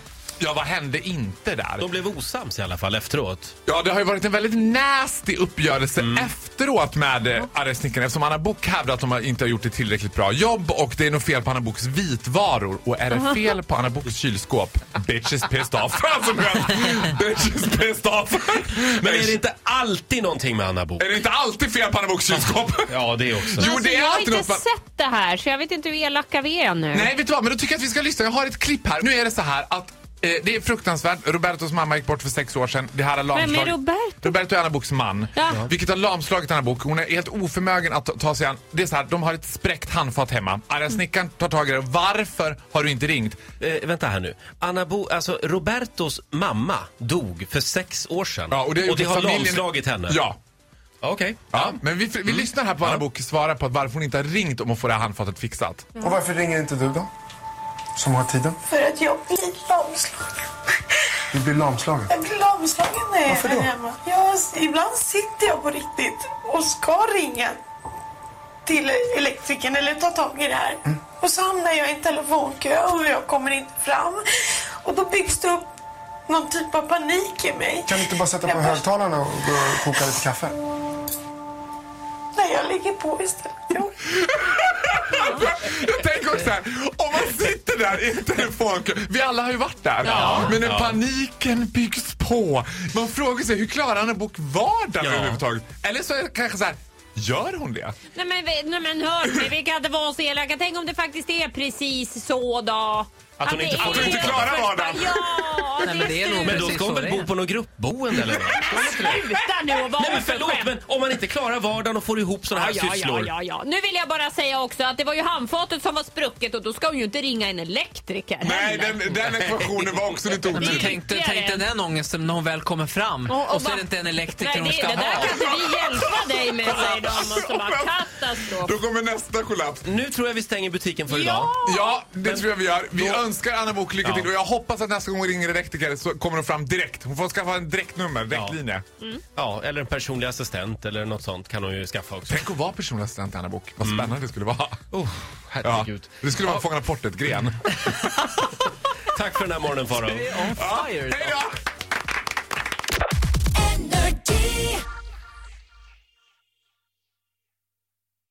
Ja, vad hände inte där? De blev osams i alla fall efteråt. Ja, det har ju varit en väldigt nasty uppgörelse Mm. efteråt med eh, Arga snickaren eftersom Anna Bok hävdar att de har- inte har gjort ett tillräckligt bra jobb och det är nog fel på Anna Boks vitvaror och är det fel på Anna Boks kylskåp, bitch is pissed off. Alltså, men, bitch is pissed off. Men är det inte alltid någonting med Anna Bok? är det inte alltid fel på Anna Boks kylskåp? Ja, det också. Jo, Alltså, det är jag har alltid inte något man- sett det här, så jag vet inte hur elaka vi är nu. Nej, vet du vad? Men då tycker jag att vi ska lyssna. Jag har ett klipp här. Nu är det så här att eh, det är fruktansvärt. Robertos mamma gick bort för sex år sedan. Det här har lamslagit... Roberto? Roberto är Anna Boks man. Ja. Vilket har lamslagit Anna Bok. Hon är helt oförmögen att ta- ta sig an. Det är så här, de har ett spräckt handfat hemma. Mm. Arga snickaren tar tag i det. Varför har du inte ringt? Eh, vänta här nu. Anna Bo, alltså Robertos mamma dog för sex år sedan. Ja, och det, har gjort att har familjen- lamslagit henne? Ja. Okej. Ja, men vi, vi lyssnar här på Anna Bok svara på varför hon inte har ringt om att få det här handfatet fixat. Och varför ringer inte du då? Som har tiden? För att jag blir lamslagen. Du blir lamslagen. Jag blir lamslagen när jag Varför då? är hemma. Jag, ibland sitter jag på riktigt och ska ringa till elektrikern eller ta tag i det här. Mm. Och så hamnar jag i en telefonkö och jag kommer inte fram. Och då byggs det upp någon typ av panik i mig. Kan du inte bara sätta på Jag bara- högtalarna och gå och koka lite kaffe? Nej, jag ligger på istället. Jag Tänk också här, om man sitter där i en telefonkö. Vi alla har ju varit där. Men när paniken byggs på. Man frågar sig hur klarar Anna Bok vardagen Ja. överhuvudtaget? Eller så är det kanske så här, gör hon det? Nej men, vi- nej, men hörni, vi kan inte vara så elaka. Tänk om det faktiskt är precis så då. Att hon inte det får- är att hon inte helt klarar för- vardagen. Ja, Nej, men det är nog- surt. Men då Precis ska hon så väl det bo är. på något gruppboende eller något? Sluta nu och vara Nej men förlåt oförskämd. men om man inte klarar vardagen och får ihop såna här Ja, ja, sysslor. ja, ja. Nu vill jag bara säga också att det var ju handfatet som var sprucket och då ska hon ju inte ringa en elektriker Nej, heller. den, den ekvationen var också lite Men otydlig. tänk, dig- tänk dig den ångesten när hon väl kommer fram och, så bara- är det inte en Nej, elektriker hon det, ska det där ha. kan inte vi hjälpa dig med säger de och så bara katastrof. Då kommer nästa kollaps. Nu tror jag vi stänger butiken för idag. Ja! Ja, det tror jag vi gör. Vi önskar Anna Bok lycka Ja. till och jag hoppas att nästa gång hon ringer elektriker så kommer hon fram direkt. Hon får skaffa en direktnummer, direktlinje. Ja, eller en personlig assistent eller något sånt kan hon ju skaffa också. Tänk att vara personlig assistent till Anna Bok. Vad spännande det skulle vara. Oh, Ja. herregud. Det skulle vara Fångarna på portet-gren. Tack för den här morgonen Farao. On fire. Hej då!